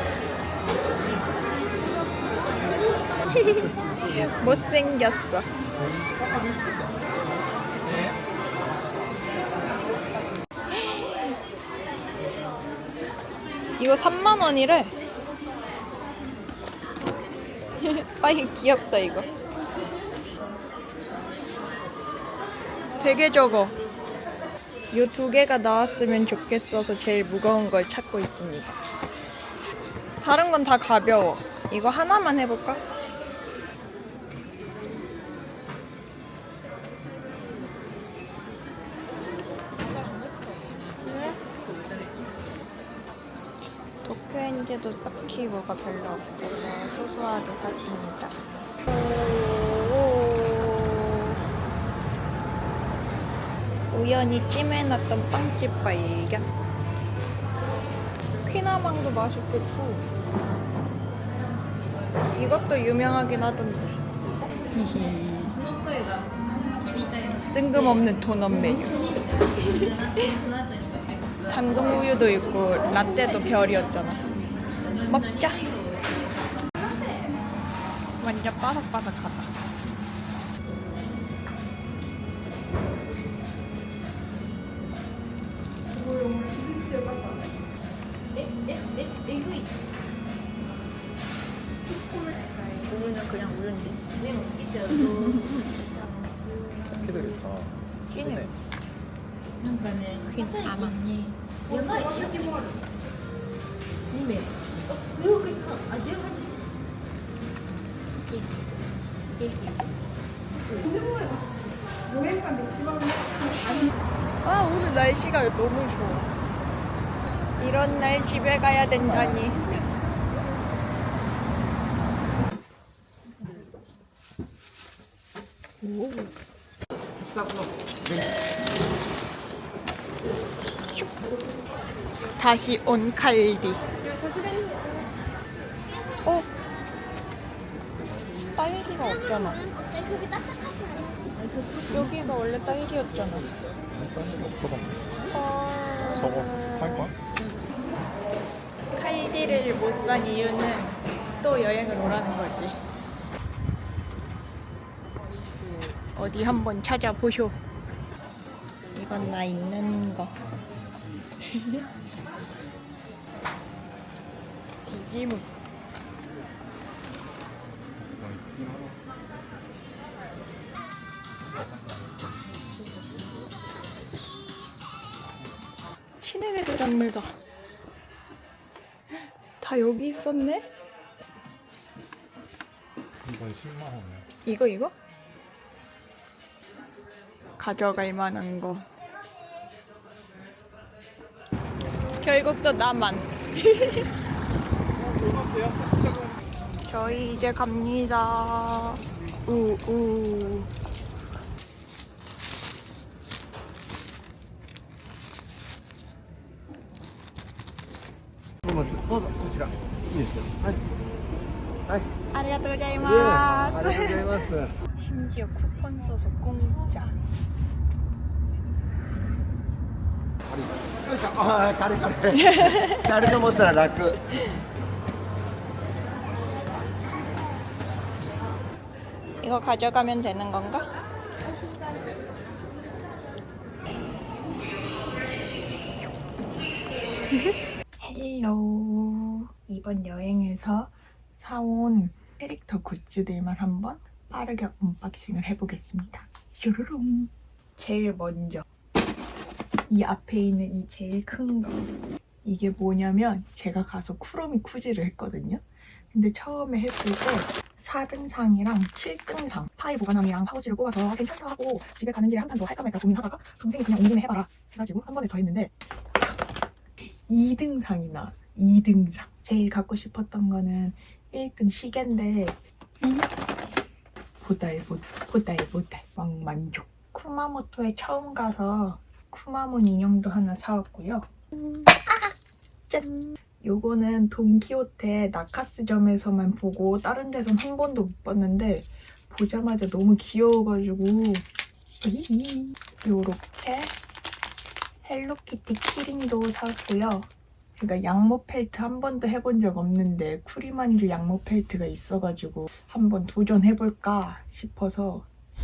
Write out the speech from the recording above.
못생겼어. 이거 3만 원이래. 아이 귀엽다 이거. 되게 적어. 요 두 개가 나왔으면 좋겠어서 제일 무거운 걸 찾고 있습니다. 다른 건 다 가벼워. 이거 하나만 해볼까? 도쿄엔제도 딱히 뭐가 별로 없어서 소소하게 샀습니다. 우연히 찜해놨던 빵집 발견. 퀴나망도 맛있겠고. 이것도 유명하긴 하던데. 뜬금없는 도넛 메뉴. 당근 우유도 있고 라떼도 별이었잖아. 먹자. 완전 바삭바삭하다. 모르는데. 네, 웃기지, 너도. 키도 이렇다. 맞네. 어, 그 아, 아 오늘 날씨가 너무 좋아 이런 날 집에 가야 된다니 다시 온 칼디. 어? 딸기가 없잖아. 여기가 원래 딸기였잖아. 저거 어... 저거 살 거야? 칼디를 못 산 이유는 또 여행을 오라는 거지. 어디 한번 찾아보쇼. 이건 나 있는 거. 디지무. 신에게서 작물다. 다 여기 있었네? 이건 10만 원이야. 이거 이거? 가져갈 만한 거. 결국 또 나만. 저희 이제 갑니다. 우우. 아리가또 고자이마스. 심지어 쿠폰 써서 공짜. よいしょあ軽い軽い軽いと思ったら楽 이거 가져가면 되는 건가? 헬로. 이번 여행에서 사온 캐릭터 굿즈들만 한번 빠르게 언박싱을 해보겠습니다. 요로롱. 제일 먼저. 이 앞에 있는 이 제일 큰 거. 이게 뭐냐면 제가 가서 쿠로미 쿠지를 했거든요. 근데 처음에 했을 때 4등상이랑 7등상 파이 보관함이랑 파우치를 뽑아서 괜찮다 하고 집에 가는 길에 한 판 더 할까 말까 고민하다가 동생이 그냥 온 김에 해봐라 해가지고 한 번에 더 했는데 2등상이 나왔어요. 2등상. 제일 갖고 싶었던 거는 1등 시계인데 이 보달 보달 보달 보달 왕만족. 쿠마모토에 처음 가서 쿠마몬 인형도 하나 사왔고요 요거는 돈키호테 나카스점에서만 보고 다른 데선 한 번도 못 봤는데 보자마자 너무 귀여워가지고. 요렇게 헬로키티 키링도 샀고요. 그러니까 양모 펠트 한 번도 해본 적 없는데 쿠리만주 양모 펠트가 있어가지고 한번 도전해볼까 싶어서